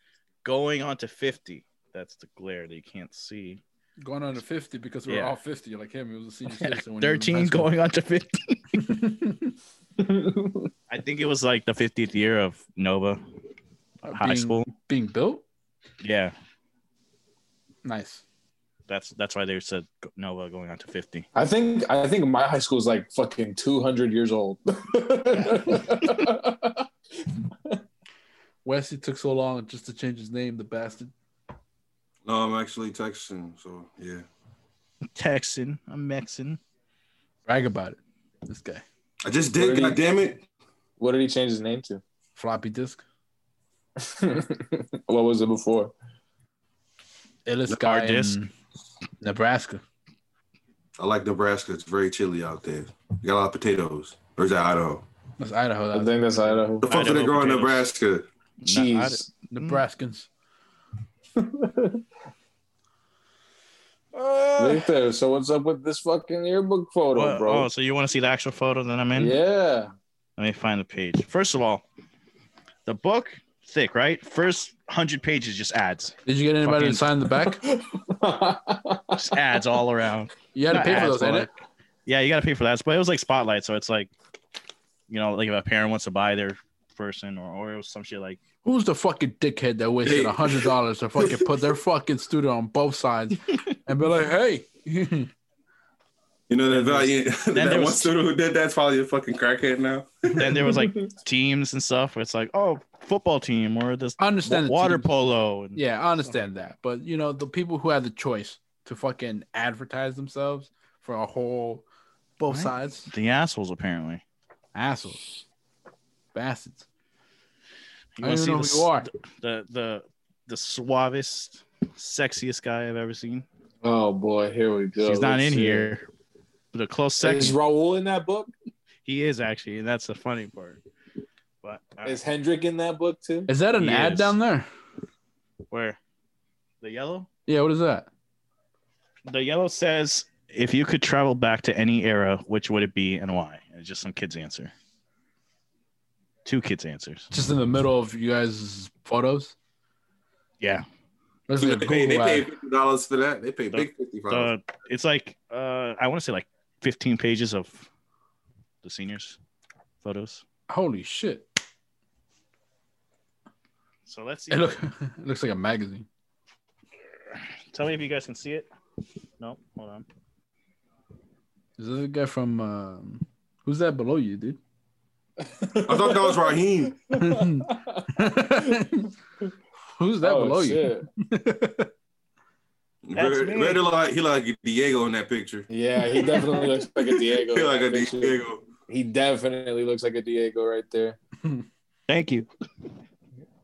going on to 50. That's the glare that you can't see. Going on to 50 because we're Yeah. all 50 like him. He was a senior citizen. when he was in 13 high school. going on to 50. I think it was like the 50th year of Nova Uh, High being- School. Being built? Yeah, Nice. that's that's why they said Nova going on to 50. I think I think my high school is like fucking 200 years old. Wesley took so long just to change his name, the bastard. No, I'm actually texting. So yeah, Texan, I'm Mexican. Brag about it. This guy. I just Where did. do you- God damn it! what did he change his name to? Floppy disk. what was it before? illest Hard guy disk. in Nebraska. I like Nebraska. It's very chilly out there. You got a lot of potatoes. Or is that Idaho? That's Idaho. I That think that's Idaho. The fuck do they Idaho grow in potatoes. Nebraska? Cheese. Nebraskans. Victor, so what's up with this fucking yearbook photo, What- bro? Oh, so you want to see the actual photo that I'm in? yeah. Let me find the page. First of all, the book thick, right? First hundred pages just ads, Did you get Fucking- anybody to sign the back? just ads all around. You had to Not pay for ads, those, but ain't like- it? Yeah, you gotta pay for that. But it was like spotlight, so it's like, you know, like if a parent wants to buy their person or or it was some shit like Who's the fucking dickhead that wasted Hey. a hundred dollars to fucking put their fucking student on both sides and be like, "Hey, You know that valiant. there That was- one student who did that's probably a fucking crackhead now. then there was like teams and stuff. Where it's like, oh, football team or this I understand the water team. polo. And, yeah, I understand that." But you know, the people who had the choice to fucking advertise themselves for a whole both Right. sides, The assholes apparently. assholes, bastards. You I wanna don't even know the who s- you are. the the the suavest, sexiest guy I've ever seen. oh boy, here we go. He's not Let's in see. here, but a close Is second. Raul in that book? He is actually, and that's the funny part. But uh, Is Hendrick in that book too? Is that an He ad is. down there? Where? The yellow? Yeah, what is that? The yellow says, if you could travel back to any era, which would it be and why? And it's just some kid's answer. Two kids' answers. Just in the middle of you guys' photos. Yeah. That's like a They pay, they Google pay ad. fifty dollars for that. They pay The- big fifty dollars. Uh, it's like, uh, I want to say like 15 pages of the seniors' photos. Holy shit! So let's see. It, look, it looks like a magazine. Tell me if you guys can see it. No, hold on. Is this the guy from? Um, who's that below you, dude? I thought that was Raheem. who's that Oh, below shit. you? That's Red, me. Red look like, he like Diego in that picture. Yeah, he definitely looks like a Diego. He like a That picture. Diego. He definitely looks like a Diego right there. Thank you.